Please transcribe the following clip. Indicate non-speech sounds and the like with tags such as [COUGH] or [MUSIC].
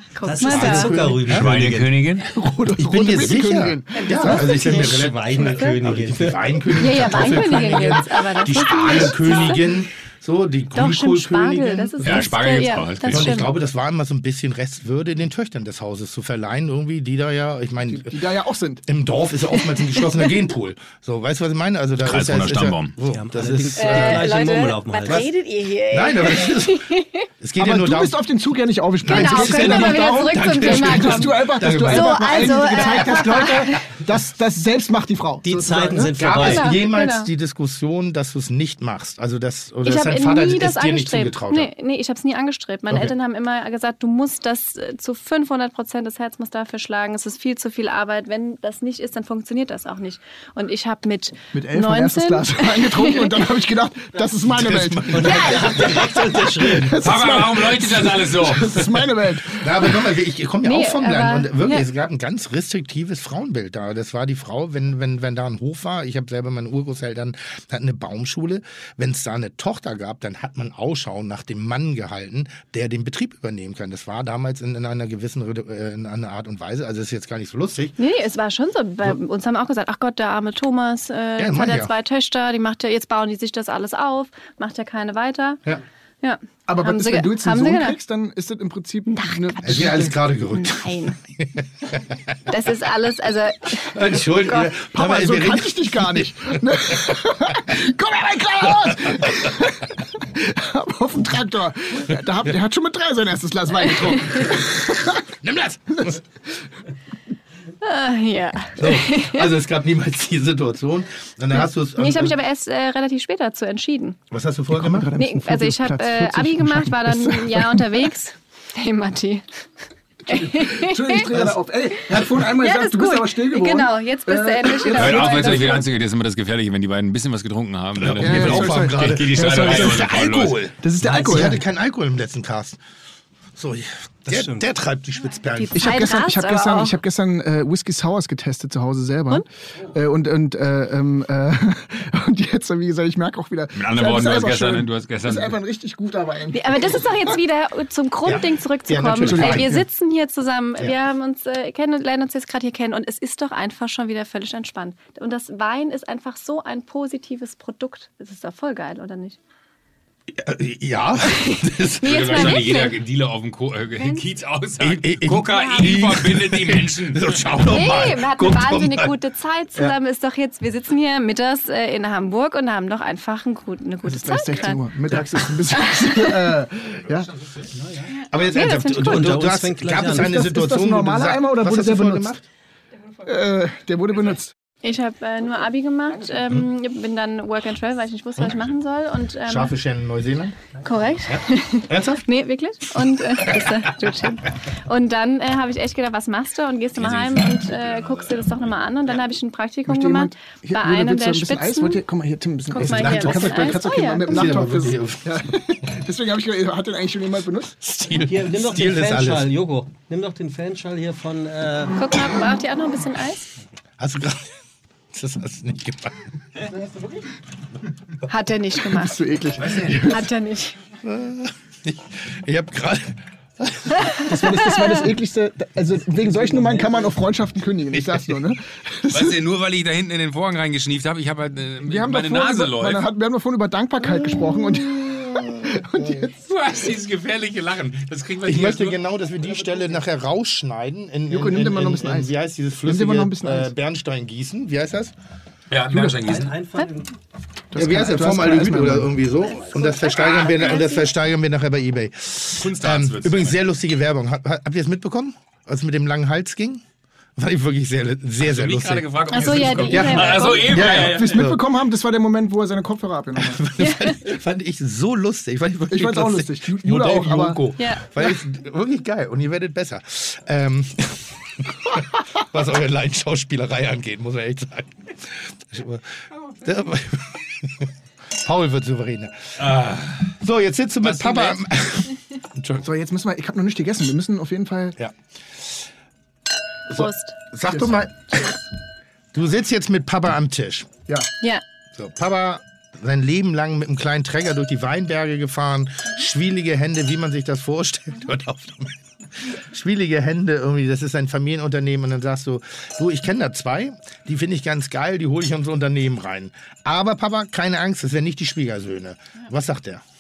Guck Das mal ist die da. Zuckerrübenkönigin. Schweinekönigin? Ich bin mir sicher. Königin. Ja, also ich bin mir relativ Schweinekönigin. Die Weinkönigin, Ja, ja, Weinkönigin Kartoffelkönigin, gibt's, aber das die wissen Spargelkönigin, so die Doch, stimmt, Spargel. Grünkohlkönigin. Das ist Ja, das- Spargel gibt's ja, auch als das Gericht. Und ich stimmt. glaube, das war immer so ein bisschen Restwürde den Töchtern des Hauses zu verleihen, irgendwie, die da ja, ich meine, Die da ja auch sind. im Dorf ist ja oftmals ein [LAUGHS] geschlossener Genpool. So, weißt du, was ich meine? Also da Kreis ist ja, von der ist ja- Stammbaum. so, Die haben das allerdings, ist, äh, äh, gleich einen Murmel auf dem was Hals. redet ihr hier? ey? nein, aber das [LAUGHS] ist, es geht ja Aber nur du darum. bist auf den Zug ja nicht aufgesprungen. Genau, Es ist können ja wir mal nur wieder darum, zurück zum Dankeschön, Thema Dass du kommen. einfach, dass du Danke, einfach Mike. mal allen So, also, gezeigt hast, Leute, dass das selbst macht die Frau. Die Zeiten sind Gab vorbei. es Genau, jemals genau. die Diskussion, dass du es nicht machst? Also dass, oder Ich dass dein habe Vater nie es das dir nicht angestrebt. zugetraut hat? Nee, nee, ich habe es nie angestrebt. Meine Okay. Eltern haben immer gesagt, du musst das äh, zu 500 Prozent, das Herz muss dafür schlagen. Es ist viel zu viel Arbeit. Wenn das nicht ist, dann funktioniert das auch nicht. Und ich habe mit, Mit elf mein 19... erstes Glas [LAUGHS] Wein getrunken [LAUGHS] und dann habe ich gedacht, das ist meine Welt. Das ist Papa, meine- warum leuchtet das alles so? das ist meine Welt. Ja, aber guck mal, ich komme ja Nee, auch vom aber- Land und wirklich, ja. es gab ein ganz restriktives Frauenbild da. Das war die Frau, wenn, wenn, wenn da ein Hof war, ich habe selber meine Urgroßeltern hatten eine Baumschule, wenn es da eine Tochter gab, dann hat man Ausschau nach dem Mann gehalten, der den Betrieb übernehmen kann. Das war damals in, in einer gewissen Redu- äh, in einer Art und Weise, also ist jetzt gar nicht so lustig. Nee, nee, es war schon so. Bei uns haben auch gesagt, ach Gott, der arme Thomas, äh, jetzt mein hat er ja. zwei Töchter, die macht ja, jetzt bauen die sich das alles auf, macht ja keine weiter. Ja. Ja. Aber Haben was ist, sie wenn ge- du jetzt einen haben sie Sohn gedacht. kriegst, dann ist das im Prinzip eine... Es wird alles gerade gerückt. Nein. [LAUGHS] Das ist alles, also [LAUGHS] Entschuldigung. Papa, so kann ich dich gar [LAUGHS] nicht. Ne? Komm her, mein kleiner Haus! Aber [LAUGHS] auf dem Traktor. Ja, Da hab, der hat schon mit drei sein erstes Glas Wein getrunken. [LAUGHS] Nimm das! äh, ja. So, also es gab niemals die Situation. Und dann hast du es. Nee, ich habe mich aber erst äh, relativ spät dazu entschieden. was hast du vorher gemacht? Nee, also ich habe äh, Abi gemacht, war dann ein Jahr unterwegs. [LAUGHS] Hey Matti. [LAUGHS] Entschuldigung, ich drehe gerade auf. Ey, er hat vorhin einmal Ja, gesagt, das ist du bist gut. aber still geworden. Äh, Genau, jetzt bist du endlich wieder- Hört auf, jetzt Ja. euch wieder anzugehen. Das ist immer das Gefährliche, wenn die beiden ein bisschen was getrunken haben. Ja, ja, ja, sorry, sorry. Geht die Ja, sorry, Scheibe das rein ist und fahren los. Das ist der Ich Alkohol. hatte keinen Alkohol im letzten Cast. So, der, stimmt. der treibt die Spitzperlen. Die- Ich habe Zeit gestern, ich rast, hab aber gestern, auch. ich hab gestern äh, Whisky Sours getestet zu Hause selber. Und, äh, und, und, äh, ähm, äh, [LAUGHS] und jetzt, wie gesagt, ich merke auch wieder. Mit anderen Worten, du hast gestern- du hast gestern- Das ist einfach ein richtig guter Wein. Nee, Aber das ist doch jetzt wieder zum Grundding Ja. Ja, zurückzukommen. natürlich. Ey, wir Ja. sitzen hier zusammen, wir haben uns äh, kennen und lernen uns jetzt gerade hier kennen und es ist doch einfach schon wieder völlig entspannt. Und das Wein ist einfach so ein positives Produkt. Das ist doch voll geil, oder nicht? Ja. Das- Nee, jetzt mal Wahrscheinlich jeder wirklich. Dealer auf dem Ko äh, Kiez aussagt, Ich- ich- Kokain verbindet die [LAUGHS] Menschen. So, schau doch Nee, mal. wir hatten Guck eine doch wahnsinnig mal. gute Zeit zusammen. Ist doch jetzt, wir sitzen hier mittags äh, in Hamburg und haben doch einfach einen guten, eine gute Es ist gleich Zeit. 16 gerade. Uhr. Mittags ist ein bisschen. [LAUGHS] äh, ja. Aber jetzt das ernsthaft, finde ich du, cool. du, du Unter uns hast, fängt gleich gab es an. eine Ist das- ist das Situation, ein wo du normaler sagst, Eimer oder was wurde hast der du vorher benutzt? gemacht? Äh, der wurde benutzt. Ich habe äh, nur Abi gemacht, Mhm. ähm, bin dann Work and Travel, weil ich nicht wusste, was ich machen soll. Und, ähm, Schafe scheren in Neuseeland. Korrekt. Ernsthaft? [LAUGHS] Nee, wirklich? Und, äh, siehst du, du Chin. und dann äh, habe ich echt gedacht, was machst du? Und gehst du mal heim und äh, guckst dir das doch nochmal an. Und dann habe ich ein Praktikum Möchte gemacht jemand- Hier, bei Jule, willst du einem der ein bisschen Eis? Wollt ihr, Spitzen. guck mal, hier, Tim, ein bisschen Guck Eis. mal hier, du kannst ein bisschen du kannst Eis. auch hier Oh mal ja, mit dem das sieht Nachttopf. aber wissen. wirklich- Ja. Deswegen habe ich gedacht, hat den eigentlich schon jemand benutzt? Stil, Hier, nimm doch Stil den ist Fanschall, alles. Joko. Nimm doch den Fanschall hier von. Äh, Guck mal, braucht ihr auch noch ein [LAUGHS] bisschen Eis? Hast du gerade... Das hast du nicht gemacht. Hat er nicht gemacht. So eklig. Hat er nicht. Ich habe gerade Das war das, das, war das ekligste. Also wegen solchen Nummern kann man auch Freundschaften kündigen. Ich sag's nur, ne? Weißt du, nur weil ich da hinten in den Vorhang reingeschnieft habe, ich habe halt, äh, [LAUGHS] Wir haben meine doch vorhin Nase über, läuft. man hat- Wir haben doch vorhin über Dankbarkeit gesprochen [LAUGHS] und, und jetzt. [LAUGHS] Du hast dieses gefährliche Lachen. Das kriegen wir Ich hier möchte nur- genau, dass wir die Stelle nachher rausschneiden. In, in, Joko, nimm dir mal noch ein bisschen Eis. Wie heißt dieses Nimm dir flüssige mal noch ein bisschen äh, Eis. Bernstein gießen? Wie heißt das? Ja, Bernstein gießen. Ja, wie heißt das? du hast Formaldehyd keine Eismann- oder irgendwie so. Und das versteigern wir, und das versteigern wir nachher bei eBay. Kunstharz Ähm, wird's. übrigens sehr lustige Werbung. Hab- Habt ihr das mitbekommen, als es mit dem langen Hals ging? War ich wirklich sehr, sehr, sehr mich lustig. gerade gefragt, ob Ach so, das ja, mitkommt. die E-Mail Ach so, kommt. eben. Ja, Ja, ja, ja, ob wir es mitbekommen haben, das war der Moment, wo er seine Kopfhörer abgenommen hat. fand ich so lustig. Fand ich wirklich Ich fand's auch lustig. Ju- Jule Modell auch, aber- Joko. Ja. Weil ich, wirklich geil. Und ihr werdet besser. Ähm, [LAUGHS] was eure Laienschauspielerei angeht, muss man echt sagen. [LAUGHS] Der- Paul wird souveräner. Ah. So, jetzt sitzt du mit Was Papa. denn am- So, jetzt müssen wir. Ich habe noch nicht gegessen. Wir müssen auf jeden Fall. Ja. Prost. Sag doch mal. Du sitzt jetzt mit Papa am Tisch. Ja. Ja. So, Papa sein Leben lang mit einem kleinen Träger durch die Weinberge gefahren, schwielige Hände, wie man sich das vorstellt. [LAUGHS] Hört auf damit. Schwielige Hände irgendwie, das ist ein Familienunternehmen und dann sagst du, du, ich kenne da zwei, die finde ich ganz geil, die hole ich in unser Unternehmen rein. Aber Papa, keine Angst, das wären nicht die Schwiegersöhne. Was sagt er?